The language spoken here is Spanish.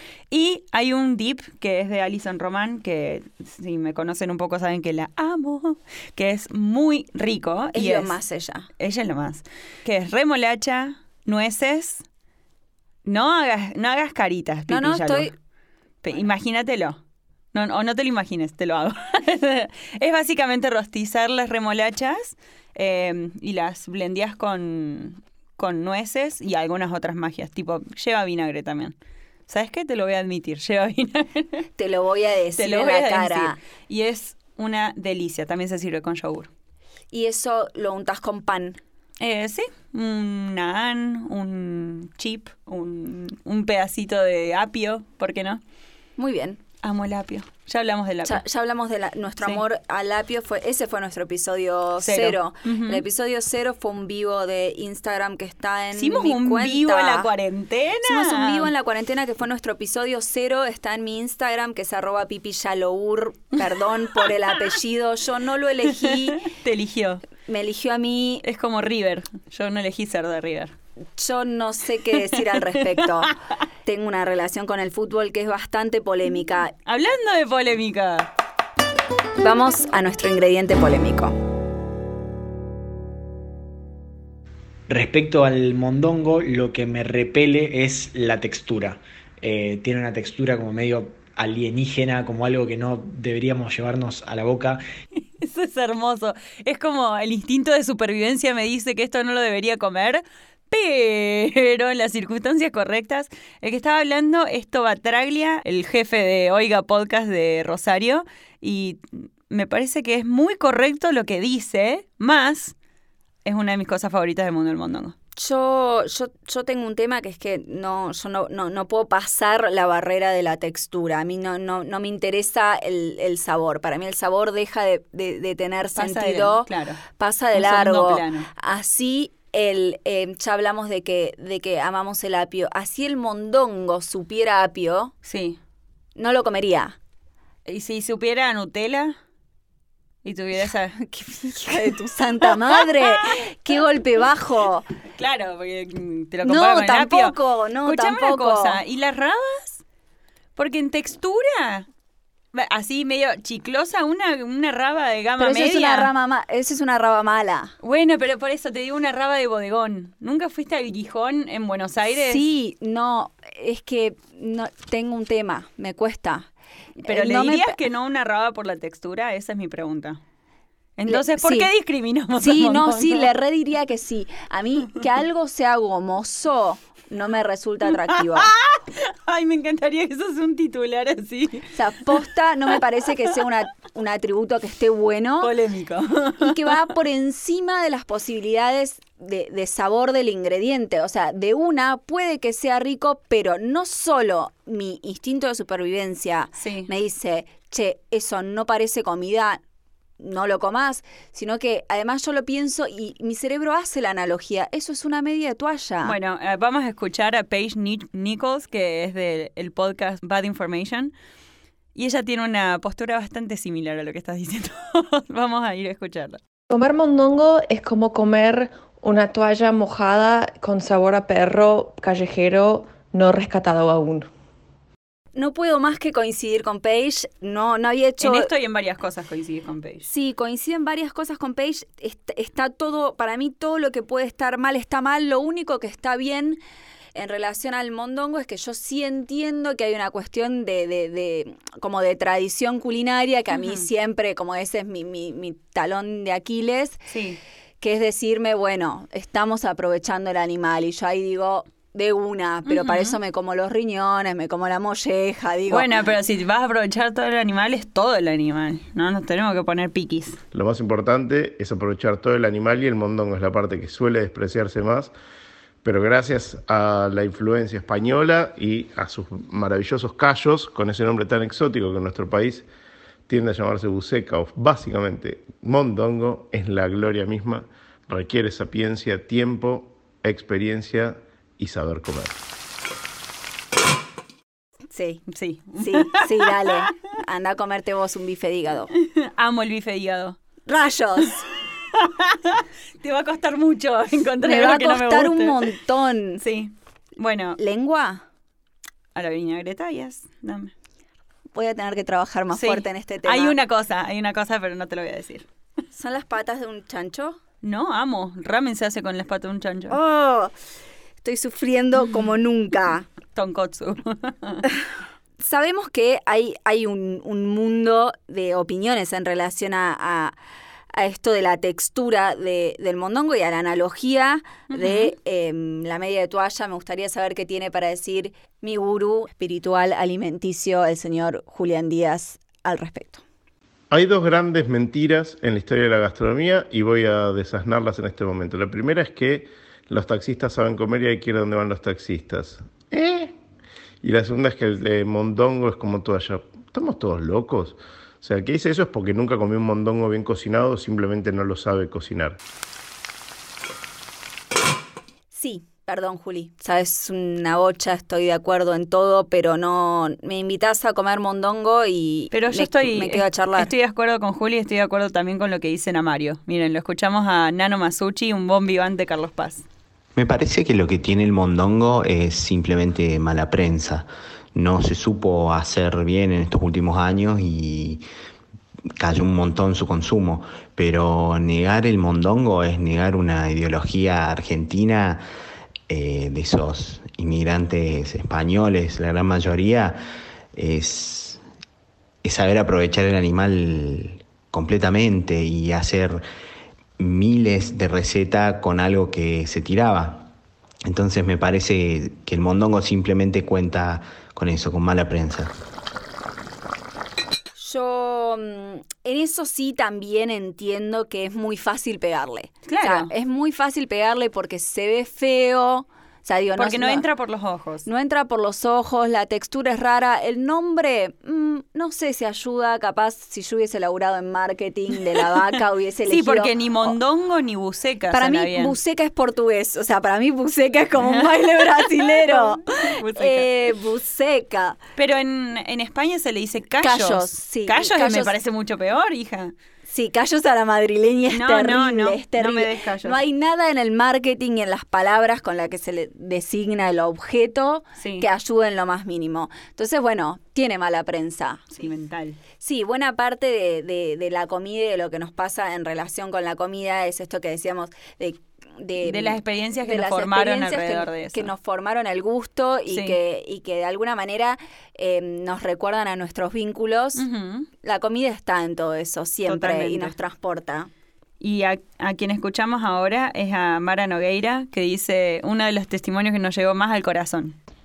Y hay un dip que es de Alison Roman, que si me conocen un poco saben que la amo, que es muy rico. Es y lo más ella. ella es lo más. Que es remolacha, nueces. No hagas, no hagas caritas. Pipi No, no, Yalbo. estoy- Pe- Imagínatelo. No, no, o no te lo imagines, te lo hago. es básicamente rostizar las remolachas eh, y las blendeas con, con nueces y algunas otras magias. Tipo, lleva vinagre también. ¿Sabes qué? Te lo voy a admitir. Lleva vinagre. Te lo voy a decir te lo en voy la a cara. decir. Y es una delicia. También se sirve con yogur. Y eso lo untás con pan. Eh, sí, un naan, un chip, un, un pedacito de apio, ¿por qué no? Muy bien. Amo el apio. Ya hablamos del apio. Ya, ya hablamos de la- nuestro Sí. amor al apio. Fue, ese fue nuestro episodio cero. Cero. Ujú. El episodio cero fue un vivo de Instagram que está en Hicimos mi un cuenta. vivo en la cuarentena. Hicimos un vivo en la cuarentena que fue nuestro episodio cero. Está en mi Instagram, que es arroba pipiyalour. Perdón por el apellido. Yo no lo elegí. Te eligió. Me eligió a mí. Es como River. Yo no elegí ser de River. Yo no sé qué decir al respecto. Tengo una relación con el fútbol que es bastante polémica. Hablando de polémica. Vamos a nuestro ingrediente polémico. Respecto al mondongo, lo que me repele es la textura. Eh, tiene una textura como medio alienígena, como algo que no deberíamos llevarnos a la boca. Eso es hermoso. Es como el instinto de supervivencia me dice que esto no lo debería comer, pero en las circunstancias correctas. El que estaba hablando es Tobatraglia, el jefe de Oiga Podcast de Rosario, y me parece que es muy correcto lo que dice, más es una de mis cosas favoritas del mundo del mondongo. Yo, yo, yo tengo un tema que es que no, yo no, no, no puedo pasar la barrera de la textura. A mí no, no, no me interesa el, el sabor. Para mí el sabor deja de, de- de tener Pasa de- sentido, claro. pasa de Un segundo largo. plano. Así el, eh, ya hablamos de que, de que amamos el apio. Así el mondongo supiera apio, Sí. no lo comería. Y si supiera Nutella y tuviera esa... ¡Qué hija de tu santa madre! ¡Qué golpe bajo! Claro, porque mm, te lo comparo No, con el apio. tampoco, no, Escuchame tampoco. una cosa, ¿y las rabas? Porque en textura, va- así medio chiclosa, una, una raba de gama Pero eso media. es una rama ma- eso es una raba mala. Bueno, pero por eso te digo una raba de bodegón. ¿Nunca fuiste al Gijón en Buenos Aires? Sí, no, es que no tengo un tema, me cuesta. Pero Eh, le no me dirías pe- que no una raba por la textura, esa es mi pregunta. Entonces, ¿por sí. qué discriminamos? Sí, al no, mondongo? sí, le rediría que sí. A mí que algo sea gomoso no me resulta atractivo. O Ay, me encantaría que sos un titular así. sea, posta no me parece que sea una- un atributo que esté bueno Polémico. y que va por encima de las posibilidades de, de sabor del ingrediente. O sea, de una puede que sea rico, pero no solo mi instinto de supervivencia Sí. me dice, che, eso no parece comida, no lo comas, sino que además yo lo pienso y mi cerebro hace la analogía, eso es una media de toalla. Bueno, eh, vamos a escuchar a Paige Ni- Nichols, que es del el podcast Bad Information. Y ella tiene una postura bastante similar a lo que estás diciendo. vamos a ir a escucharla. Comer mondongo es como comer una toalla mojada con sabor a perro callejero no rescatado aún. No puedo más que coincidir con Paige, no, no había hecho... En este esto y en varias cosas coincidís con Paige. Sí, coinciden varias cosas con Paige. Est- Está, todo, para mí todo lo que puede estar mal está mal, lo único que está bien en relación al mondongo es que yo sí entiendo que hay una cuestión de, de, de como de tradición culinaria, que a mí Ujú. siempre, como ese es mi, mi- mi talón de Aquiles, Sí. que es decirme, bueno, estamos aprovechando el animal, y yo ahí digo, de una, pero para Ujú. eso me como los riñones, me como la molleja, digo. bueno, pero si vas a aprovechar todo el animal, es todo el animal. No nos tenemos que poner piquis. Lo más importante es aprovechar todo el animal y el mondongo es la parte que suele despreciarse más, pero gracias a la influencia española y a sus maravillosos callos, con ese nombre tan exótico que en nuestro país tiende a llamarse buceca o básicamente mondongo, es la gloria misma, requiere sapiencia, tiempo, experiencia y saber comer. Sí, Sí. sí, sí, dale. Anda a comerte vos un bife de hígado. Amo el bife de hígado. ¡Rayos! Te va a costar mucho encontrar Me algo va a que no me costar un guste. montón. Sí. Bueno, ¿Lengua? a la vinagreta, yes. Dame. Voy a tener que trabajar más Sí. fuerte en este tema. Hay una cosa, hay una cosa, pero no te lo voy a decir. ¿Son las patas de un chancho? No, amo. Ramen se hace con las patas de un chancho. Ah. ¡Oh! Estoy sufriendo como nunca. Tonkotsu. Sabemos que hay, hay un, un mundo de opiniones en relación a, a- a esto de la textura de- del mondongo y a la analogía de em, la media de toalla. Me gustaría saber qué tiene para decir mi gurú espiritual alimenticio, el señor Julián Díaz, al respecto. Hay dos grandes mentiras en la historia de la gastronomía y voy a desasnarlas en este momento. La primera es que los taxistas saben comer y hay que ir donde van los taxistas. ¿Eh? Y la segunda es que el eh, mondongo es como toalla. Estamos todos locos. O sea, el que dice eso es porque nunca comió un mondongo bien cocinado, simplemente no lo sabe cocinar. Sí, perdón, Juli. Sabes, una bocha, estoy de acuerdo en todo, pero no. Me invitas a comer mondongo y Pero me, yo estoy, eh, me quedo a charlar. estoy de acuerdo con Juli y estoy de acuerdo también con lo que dicen a Mario. Miren, lo escuchamos a Nano Masucci, un bon vivant de Carlos Paz. Me parece que lo que tiene el mondongo es simplemente mala prensa. No se supo hacer bien en estos últimos años y cayó un montón su consumo. Pero negar el mondongo es negar una ideología argentina eh, de esos inmigrantes españoles, la gran mayoría, es, es saber aprovechar el animal completamente y hacer miles de recetas con algo que se tiraba. Entonces me parece que el mondongo simplemente cuenta con eso, con mala prensa. Yo mm, en eso sí también entiendo que es muy fácil pegarle. Claro. O sea, es muy fácil pegarle porque se ve feo. O sea, digo, Porque no, entra por los ojos. No entra por los ojos, la textura es rara, el nombre, mm, no sé si ayuda, capaz si yo hubiese laburado en marketing de la vaca, hubiese sí, elegido... porque ni o- mondongo ni buceca Para mí, suena bien. buceca es portugués. O sea, para mí, buceca es como un baile brasilero. Buceca. Eh, buceca. Pero en, en España se le dice callos. Callos, sí, Callos, me callos. parece mucho peor, hija. Sí, callos a la madrileña es No, no, terrible. no, es no me terrible. des callos. No hay nada en el marketing y en las palabras con las que se le designa el objeto Sí. que ayude en lo más mínimo. Entonces, bueno, tiene mala prensa. Sí, mental. Sí, buena parte de, de- de la comida y de lo que nos pasa en relación con la comida es esto que decíamos de... De, De las experiencias que nos las formaron experiencias que- alrededor de eso. Que nos formaron el gusto y, Sí. que, y que de alguna manera eh, nos recuerdan a nuestros vínculos. Ujú. La comida está en todo eso siempre y Totalmente. nos transporta. Y a, a quien escuchamos ahora es a Mara Nogueira, que dice uno de los testimonios que nos llegó más al corazón.